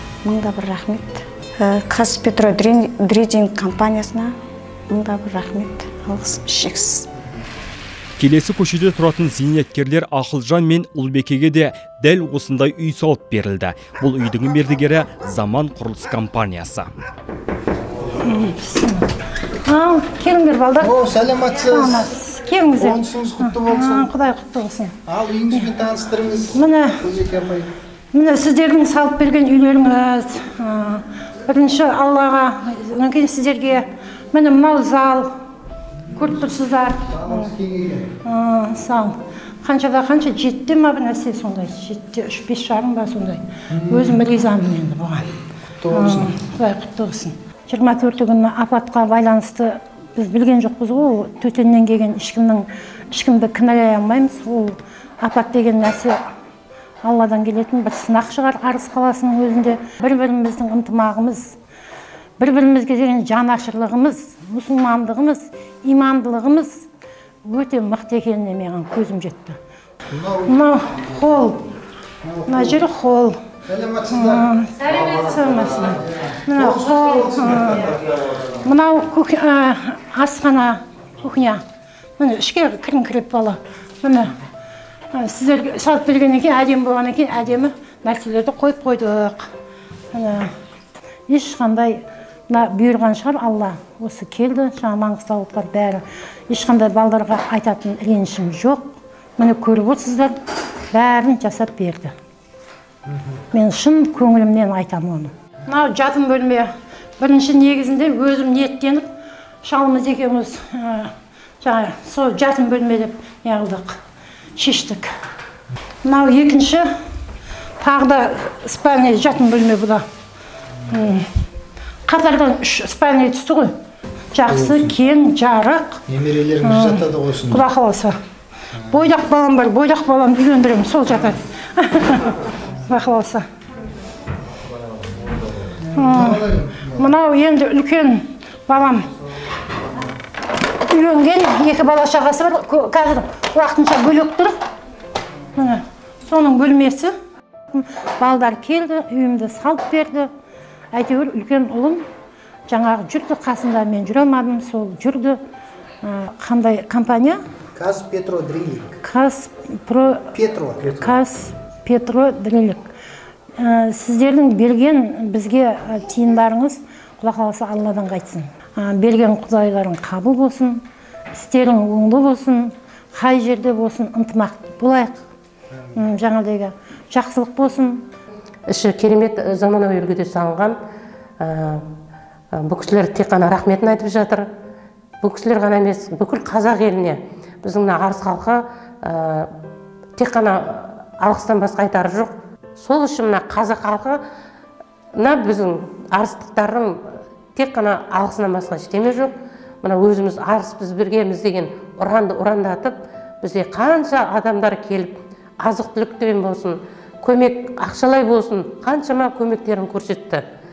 мың да бір рахмет. Ә, қазпетродридинг компаниясына мың да бір рахмет. Алғысым шексіз. Келесі көшеде тұратын зейнеткерлер ақылжан мен ұлбекеге де дәл осындай үй салып берілді. Бұл үйдің мердігері заман құрылыс компаниясы. Ал келіңдер балдар. О сәлеметсіз келіңіздер. Қонысыңыз құтты болсын. құдай құтты болсын. Ал үйіңізбен таныстырыңыз. Міне міне сіздердің салып берген үйлеріңіз бірінші аллаға одан кейін сіздерге міне мынау зал көріп тұрсыздар зал қаншада қанша жетіде ма нәрсе сондай? Жетіде үш бес жарым ба сондай? Өзім ризамын енді бұған. Болсын. А, құдай құтты болсын. жиырма төрті күні апатқа байланысты біз білген жоқпыз ғой ол төтеннен келген ешкімнің ешкімді кінәлай алмаймыз. Ол апат деген нәрсе алладан келетін бір сынақ шығар арыс қаласының өзінде. Бір біріміздің ынтымағымыз бір бірімізге деген жанашырлығымыз мұсылмандығымыз имандылығымыз өте мықты екеніне маған көзім жетті. Мынау холл мына жері сәлеметсіз мына ы, мынау асхана кухня. Міне ішке кірін кіреді бала. Міне сіздерге салып бергеннен кейін әдемі болғаннан кейін әдемі нәрселерді қойып қойдық. Ешқандай мына бұйырған шығар алла. Осы келді жаңағы маңғыстаулықтар бәрі. Ешқандай балдарға айтатын ренішім жоқ. Міне көріп отырсыздар бәрін жасап берді. Мен шын көңілімнен айтамын оны. Мынау жатын бөлме бірінші негізінде өзім ниеттеніп шалымыз екеуміз ә, жаңағы сол жатын бөлме деп неғылдық шештік. Мынау екінші тағы да спальный жатын бөлме бұл да М. қатардан үш спальный түсті ғой. Жақсы кең жарық. Немерелеріңіз жатады ғой осында құда қаласа бойдақ балам бар бойдақ баламды үйлендіремін сол жатады. Құда қаласа мынау енді үлкен балам. Үйленген екі бала шағасы бар. Қазір уақытынша бөлек тұр. Міне соның бөлмесі. Балдар келді үйімді салып берді. Әйтеуір үлкен ұлым жаңағы жүрді қасында мен жүре алмадым сол жүрді. Ә, қандай компания? Қазпетродрилинг қазпро петро қазпетродрилик Ә, сіздердің берген бізге ә, тиындарыңыз құда қаласа алладан қайтсын. Ә, берген құдайларың қабыл болсын істерің оңды болсын қай жерде болсын ынтымақ болайық. Жаңағыдегі жақсылық болсын. Іші керемет заманауи үлгіде салынған бұл кісілер тек қана рахметін айтып жатыр. Бұл кісілер ғана емес бүкіл қазақ еліне біздің мына арыс халқы тек қана алғыстан басқа айтары жоқ. Сол үшін мына қазақ халқы мына біздің арыстықтардың тек қана алғысынан басқа ештеме жоқ. Мына өзіміз арыс біз біргеміз деген ұранды ұрандатып бізде қанша адамдар келіп азық түлікпен болсын көмек ақшалай болсын. Қаншама көмектерін көрсетті.